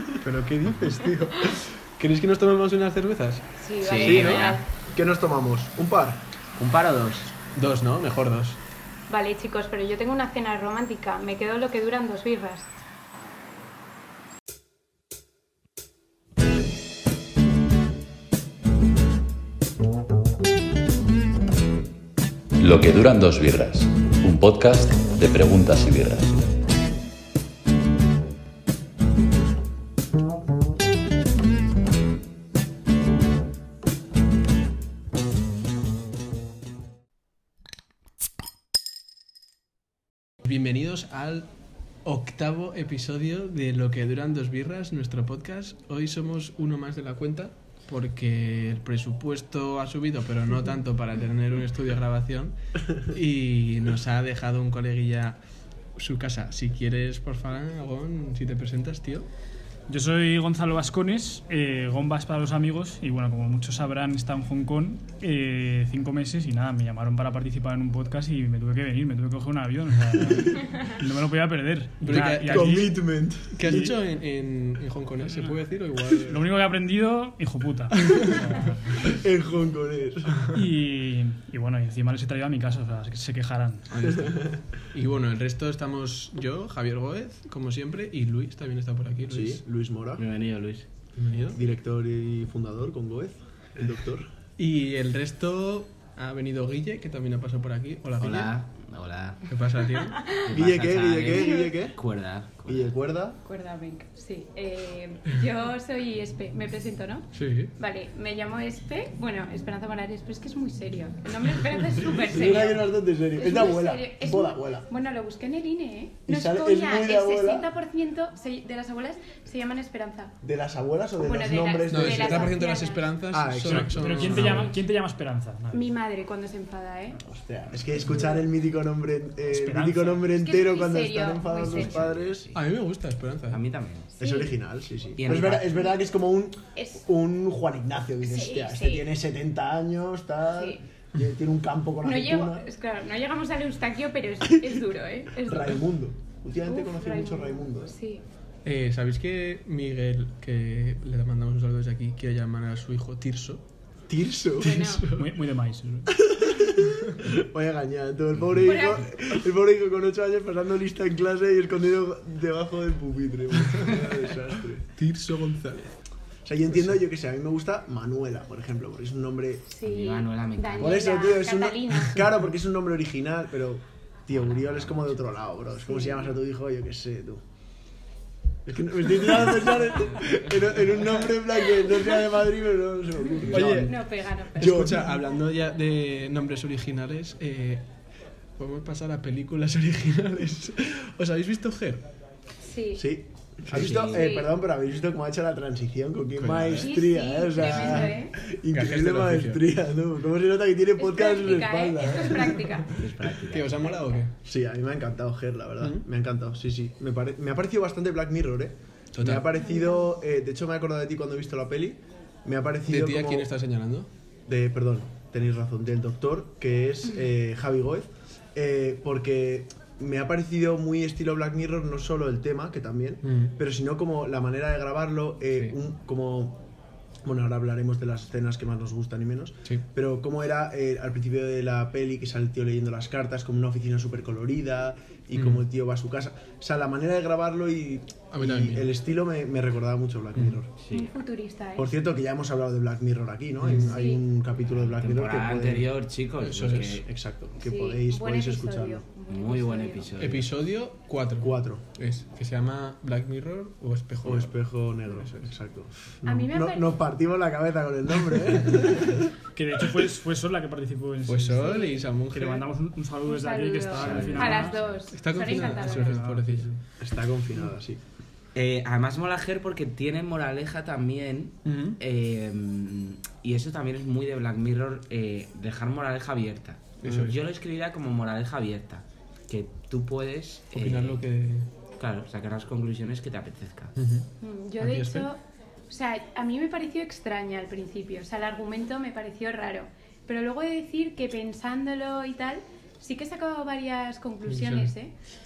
¿Pero qué dices, tío? ¿Queréis que nos tomemos unas cervezas? Sí, Sí, vale, ¿no? genial. ¿Qué nos tomamos? ¿Un par? ¿Un par o dos? Dos, ¿no? Mejor dos. Vale, chicos, pero yo tengo una cena romántica. Me quedo lo que duran dos birras. Lo que duran dos birras, un podcast de preguntas y birras. Bienvenidos al octavo episodio de Lo que duran dos birras, nuestro podcast. Hoy somos uno más de la cuenta porque el presupuesto ha subido, pero no tanto para tener un estudio de grabación y nos ha dejado un coleguilla su casa. Si quieres, por favor, Agón, si te presentas, tío. Yo soy Gonzalo Vascones, eh, Gombas para los amigos, y bueno, como muchos sabrán, está en Hong Kong eh, cinco meses y nada, me llamaron para participar en un podcast y me tuve que venir, me tuve que coger un avión, o sea, no me lo podía perder. Pero Nada, que- y aquí- Commitment. ¿Qué has hecho en, en- en Hong Kong? eh? ¿Se puede decir o igual? lo único que he aprendido, hijo puta. En hongkonés. Ah, Y, y bueno, y encima les he traído a mi casa, o sea, que se quejarán. Ahí está. Y bueno, el resto estamos yo, Javier Góez, como siempre, y Luis también está por aquí. Luis, Sí, Luis Mora, Bienvenido, Luis. bienvenido. director y fundador con Goez, el doctor. Y el resto ha venido Guille, que también ha pasado por aquí. Hola, Hola, hola. Guille. ¿Qué pasa, tío? ¿Qué Guille, pasa, ¿qué? chavales? Guille, ¿qué? Guille, ¿qué? Cuerda. cuerda. Y el cuerda. Cuerda Brink. Sí. eh, yo soy Espe. Me presento, ¿no? Sí. Vale, me llamo Espe. Bueno, Esperanza Morales, pero es que es muy serio. El nombre Esperanza es súper Es una que no serio. es bastante serio. Es de muy abuela. serio, es Bola, muy- abuela. Bueno, lo busqué en el INE, ¿eh? Y No es sale- es coña, muy de el abuela. 60% se- de las abuelas se llaman Esperanza. ¿De las abuelas o de Bueno, los de la- nombres No, de el las 70% de ancianas. las esperanzas Ah, son, Pero, son- pero ¿quién, te son- llama, ¿quién te llama Esperanza? Nadie. Mi madre cuando se enfada, ¿eh? Hostia, es que escuchar el mítico nombre, eh, el Esperanza. mítico nombre Es que es entero muy cuando serio, están enfadados muy los serio. padres. A mí me gusta Esperanza. ¿eh? A mí también. Es Sí. original, sí, sí. Y Pero es, animal. verdad, es verdad que es como un, Es- un Juan Ignacio. Dices, Sí, hostia, sí. este tiene 70 años, tal. Sí. y Tiene un campo con No, llego, aceitunas. es claro, no llegamos al Eustaquio, pero es, es duro, ¿eh? Es duro. Raimundo. Últimamente Uf, conocí mucho a Raimundo. ¿eh? Sí. Eh, ¿Sabéis que Miguel, que le mandamos un saludo desde aquí, quiere llamar a su hijo Tirso? ¿eh? Tirso. Bueno, Muy, muy de maíz. Vaya gañán, tú, el pobre Por hijo, aquí. el pobre hijo con 8 años pasando lista en clase y escondido debajo del pupitre. macho, Era desastre. Tirso González. O sea, yo entiendo, yo que sé, a mí me gusta Manuela, por ejemplo, porque es un nombre. sí. Yo, Manuela, me encanta. Por eso, Daniela, tío, es un. Catalina. Claro, porque es un nombre original, pero. Tío, Uriol es como de otro lado, bro. Es como si llamas a tu hijo, yo qué sé, tú. Es que no- me estoy tirando a pensar en, en- en un nombre en plan que no sea de Madrid, pero no se me ocurre. Oye, No pega, no pega. Yo- Escucha, hablando ya de nombres originales, eh, podemos pasar a películas originales. ¿Os habéis visto Ger? Sí. Sí. ¿Habéis visto? sí. Eh, Sí. perdón, pero habéis visto cómo ha hecho la transición, con qué Cuidado. maestría, Sí, sí, ¿eh? O sea, tremendo, Gajes increíble del oficio. maestría, ¿no? ¿Cómo se nota que tiene Es podcast en la práctica, ¿eh? espalda? Esto es eh? práctica. Es práctica. ¿Qué os ha molado o qué? Sí, a mí me ha encantado Ger, la verdad. Mm. Me ha encantado, sí, sí. Me, pare- me ha parecido bastante Black Mirror, ¿eh? Total. Me ha parecido. eh, de hecho, me he acordado de ti cuando he visto la peli. Me ha ¿De parecido. ti a como- quién estás señalando? de, perdón, tenéis razón, del doctor, que es eh, Javi Goez, eh, porque me ha parecido muy estilo Black Mirror, no solo el tema, que también, Mm. pero sino como la manera de grabarlo, eh, Sí. un- como... Bueno, ahora hablaremos de las escenas que más nos gustan y menos. Sí. Pero cómo era eh, al principio de la peli que sale el tío leyendo las cartas, como una oficina súper colorida y Mm. como el tío va a su casa. O sea, la manera de grabarlo y, A mí y también. el estilo me, me recordaba mucho Black Mirror. Muy Sí. futurista, ¿eh? Por cierto, que ya hemos hablado de Black Mirror aquí, ¿no? Hay, un- hay un capítulo de Black Mirror que Temporada puede- anterior, chicos. Eso los es. que- Exacto, que Sí, podéis, buen podéis episodio, escucharlo. Muy buen episodio. Episodio 4. Cuatro. Es, que se llama Black Mirror o Espejo. O espejo negro, exacto. A mí me No- ha pare- nos partimos la cabeza con el nombre, ¿eh? Que de hecho fue, fue Sol la que participó en Pues ese- Sol y Samun Que le mandamos un, un saludo Un Pues desde aquí que saludo. está A confinada. A las dos. Está Son confinada, encantadoras. eso es, pobrecilla. Está confinada, sí. Eh, además mola Ger porque tiene moraleja también. Ujú. eh, y eso también es muy de Black Mirror, eh, dejar moraleja abierta. Eso es. Yo lo escribiría como moraleja abierta. Que tú puedes... eh, Opinar lo que. Claro, sacar las conclusiones que te apetezca. Ujú. Mm, Yo, ¿A de ti, Espe? hecho, o sea, a mí me pareció extraña al principio, o sea, el argumento me pareció raro, pero luego he de decir que pensándolo y tal, Sí que he sacado varias conclusiones, ¿eh?